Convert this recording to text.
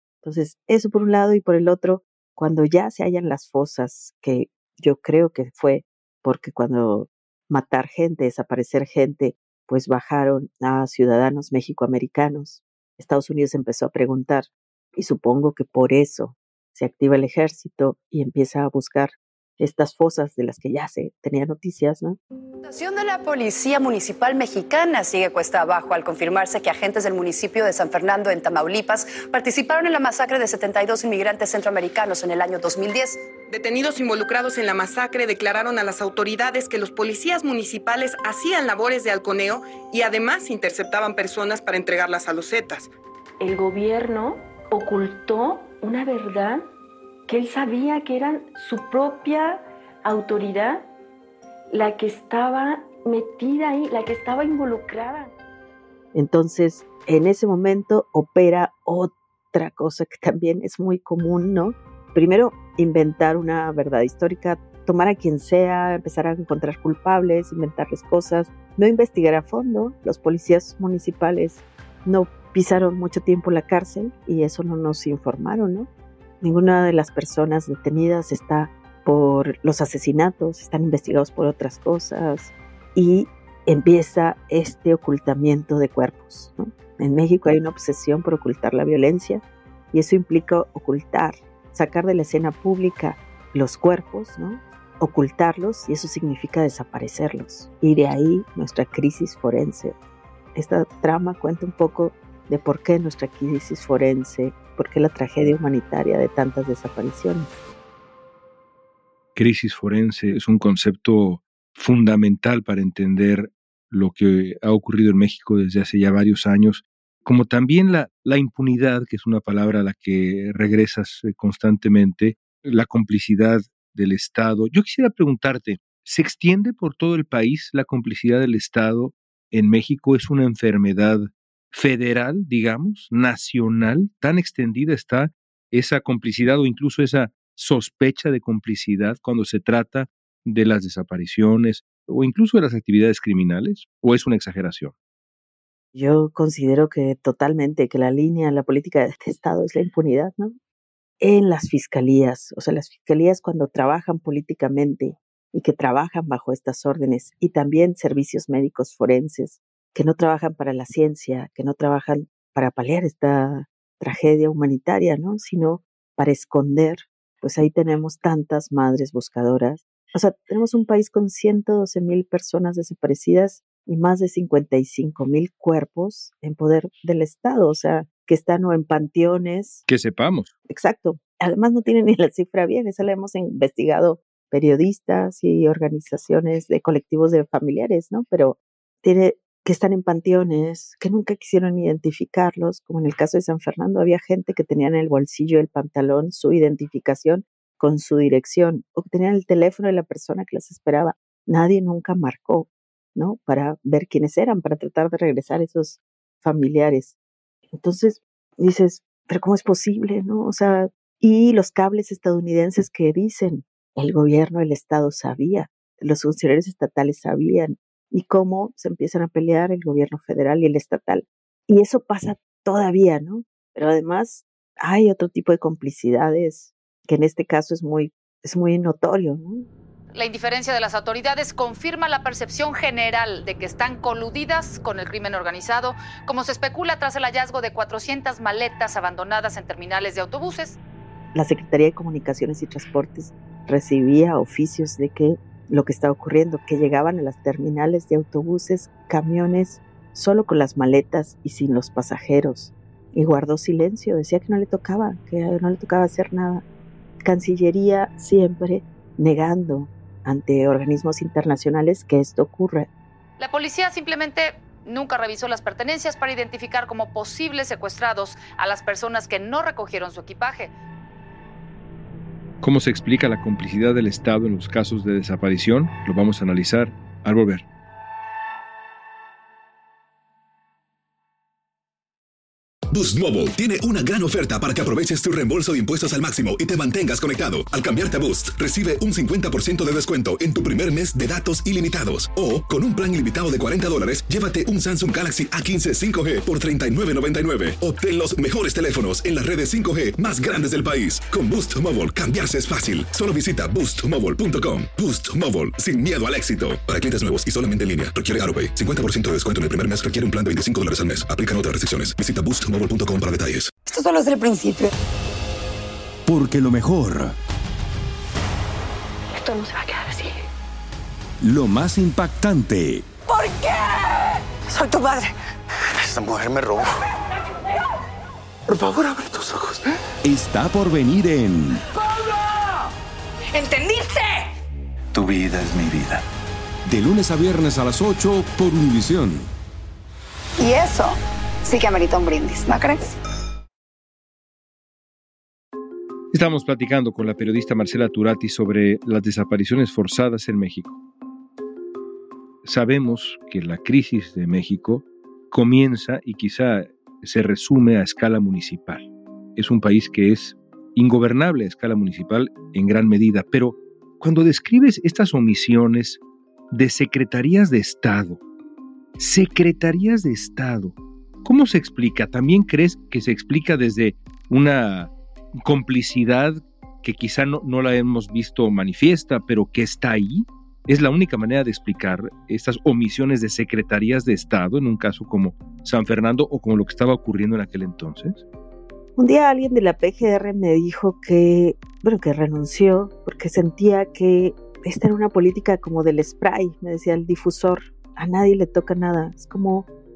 Entonces, eso por un lado y por el otro, cuando ya se hallan las fosas que yo creo que fue porque cuando matar gente, desaparecer gente, pues bajaron a ciudadanos mexicoamericanos. Estados Unidos empezó a preguntar y supongo que por eso se activa el ejército y empieza a buscar estas fosas de las que ya se tenía noticias, ¿no? La situación de la Policía Municipal Mexicana sigue cuesta abajo al confirmarse que agentes del municipio de San Fernando en Tamaulipas participaron en la masacre de 72 inmigrantes centroamericanos en el año 2010. Detenidos involucrados en la masacre declararon a las autoridades que los policías municipales hacían labores de halconeo y además interceptaban personas para entregarlas a los Zetas. El gobierno ocultó una verdad que él sabía que eran su propia autoridad la que estaba metida ahí, la que estaba involucrada. Entonces, en ese momento opera otra cosa que también es muy común, ¿no? Primero, inventar una verdad histórica, tomar a quien sea, empezar a encontrar culpables, inventarles cosas, no investigar a fondo. Los policías municipales no pisaron mucho tiempo la cárcel y eso no nos informaron, ¿no? Ninguna de las personas detenidas está por los asesinatos, están investigados por otras cosas y empieza este ocultamiento de cuerpos. En México hay una obsesión por ocultar la violencia y eso implica ocultar, sacar de la escena pública los cuerpos, ocultarlos y eso significa desaparecerlos. Y de ahí nuestra crisis forense. Esta trama cuenta un poco de por qué nuestra crisis forense, por qué la tragedia humanitaria de tantas desapariciones. Crisis forense es un concepto fundamental para entender lo que ha ocurrido en México desde hace ya varios años, como también la, impunidad, que es una palabra a la que regresas eh, constantemente, la complicidad del Estado. Yo quisiera preguntarte, ¿se extiende por todo el país la complicidad del Estado en México? ¿Es una enfermedad federal, digamos, nacional? ¿Tan extendida está esa complicidad o incluso esa sospecha de complicidad cuando se trata de las desapariciones o incluso de las actividades criminales? ¿O es una exageración? Yo considero que totalmente que la línea, la política de este Estado es la impunidad, ¿no? En las fiscalías, o sea, las fiscalías cuando trabajan políticamente y que trabajan bajo estas órdenes y también servicios médicos forenses que no trabajan para la ciencia, que no trabajan para paliar esta tragedia humanitaria, ¿no? Sino para esconder, pues ahí tenemos tantas madres buscadoras o sea, tenemos un país con 112 mil personas desaparecidas y más de 55 mil cuerpos en poder del Estado, o sea, que están o en panteones. Que sepamos. Exacto. Además no tienen ni la cifra bien, esa la hemos investigado periodistas y organizaciones de colectivos de familiares, ¿no? Pero tiene que están en panteones, que nunca quisieron identificarlos, como en el caso de San Fernando, había gente que tenía en el bolsillo del pantalón su identificación con su dirección o que tenían el teléfono de la persona que los esperaba. Nadie nunca marcó, ¿no? Para ver quiénes eran, para tratar de regresar esos familiares. Entonces dices, pero ¿cómo es posible, no? O sea, y los cables estadounidenses que dicen, el gobierno, el Estado sabía, los funcionarios estatales sabían, y cómo se empiezan a pelear el gobierno federal y el estatal. Y eso pasa todavía, ¿no? Pero además hay otro tipo de complicidades que en este caso es muy, es muy notorio. La indiferencia de las autoridades confirma la percepción general de que están coludidas con el crimen organizado, como se especula tras el hallazgo de 400 maletas abandonadas en terminales de autobuses. La Secretaría de Comunicaciones y Transportes recibía oficios de que lo que estaba ocurriendo, que llegaban a las terminales de autobuses camiones solo con las maletas y sin los pasajeros. Y guardó silencio, decía que no le tocaba, que no le tocaba hacer nada. Cancillería siempre negando ante organismos internacionales que esto ocurre. La policía simplemente nunca revisó las pertenencias para identificar como posibles secuestrados a las personas que no recogieron su equipaje. ¿Cómo se explica la complicidad del Estado en los casos de desaparición? Lo vamos a analizar al volver. Boost Mobile tiene una gran oferta para que aproveches tu reembolso de impuestos al máximo y te mantengas conectado. Al cambiarte a Boost, recibe un 50% de descuento en tu primer mes de datos ilimitados. O, con un plan ilimitado de 40 dólares, llévate un Samsung Galaxy A15 5G por $39.99. Obtén los mejores teléfonos en las redes 5G más grandes del país. Con Boost Mobile, cambiarse es fácil. Solo visita boostmobile.com. Boost Mobile, sin miedo al éxito. Para clientes nuevos y solamente en línea, requiere AroPay. 50% de descuento en el primer mes requiere un plan de 25 dólares al mes. Aplican otras restricciones. Visita boostmobile para detalles. Esto solo es el principio. Porque lo mejor. Esto no se va a quedar así. Lo más impactante. ¿Por qué? Soy tu madre. Esta mujer me robó. Por favor, abre tus ojos. Está por venir en. ¡Pablo! ¿Entendiste? Tu vida es mi vida. De lunes a viernes a las 8 por Univisión. ¿Y eso? Sí que amerita un brindis, ¿no crees? Estamos platicando con la periodista Marcela Turati sobre las desapariciones forzadas en México. Sabemos que la crisis de México comienza y quizá se resume a escala municipal. Es un país que es ingobernable a escala municipal en gran medida, pero cuando describes estas omisiones de secretarías de Estado, secretarías de Estado ¿Cómo se explica? ¿También crees que se explica desde una complicidad que quizá no, la hemos visto manifiesta, pero que está ahí? ¿Es la única manera de explicar estas omisiones de secretarías de Estado en un caso como San Fernando o como lo que estaba ocurriendo en aquel entonces? Un día alguien de la PGR me dijo que, bueno, que renunció porque sentía que esta era una política como del spray, me decía el difusor, a nadie le toca nada, es como